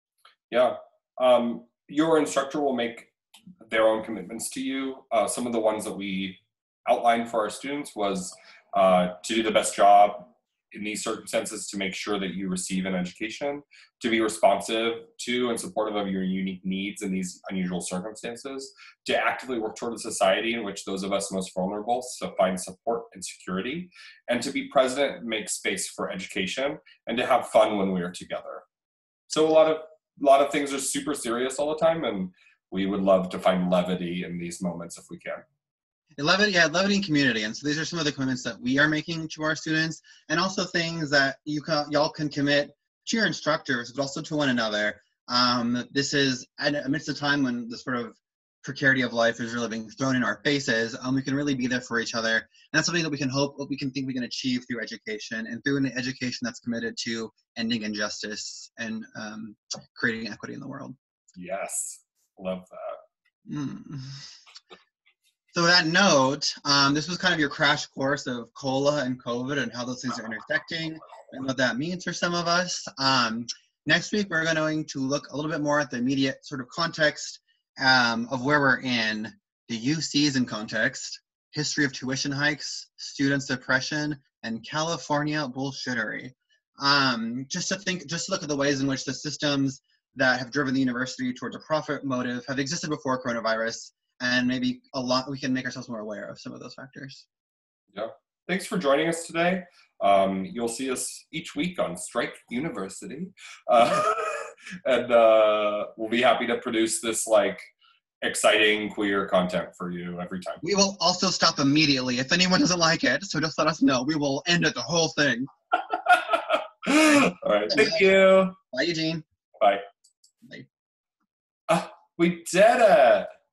Yeah. Um, your instructor will make their own commitments to you. Uh, some of the ones that we outlined for our students was uh, to do the best job in these circumstances to make sure that you receive an education, to be responsive to and supportive of your unique needs in these unusual circumstances, to actively work toward a society in which those of us most vulnerable so find support and security, and to be present, make space for education, and to have fun when we are together. So a lot of a lot of things are super serious all the time, and we would love to find levity in these moments if we can. Levity, yeah, levity and community. And so these are some of the commitments that we are making to our students, and also things that you can, y'all can commit to your instructors, but also to one another. Um, this is amidst a time when the sort of precarity of life is really being thrown in our faces. Um, we can really be there for each other, and that's something that we can hope, what we can think we can achieve through education, and through an education that's committed to ending injustice and um, creating equity in the world. Yes, love that. Mm. So that note, um, this was kind of your crash course of COLA and COVID and how those things are intersecting and what that means for some of us. Um, next week, we're going to look a little bit more at the immediate sort of context um, of where we're in, the UCs in context, history of tuition hikes, student suppression, and California bullshittery. Um, just to think, just to look at the ways in which the systems that have driven the university towards a profit motive have existed before coronavirus and maybe a lot we can make ourselves more aware of some of those factors. Yeah. Thanks for joining us today. Um, you'll see us each week on Strike University, uh, and uh, we'll be happy to produce this like exciting queer content for you every time. We will also stop immediately if anyone doesn't like it. So just let us know. We will end it the whole thing. All right. Thank you. Bye, Eugene. Bye. Bye. Uh, we did it.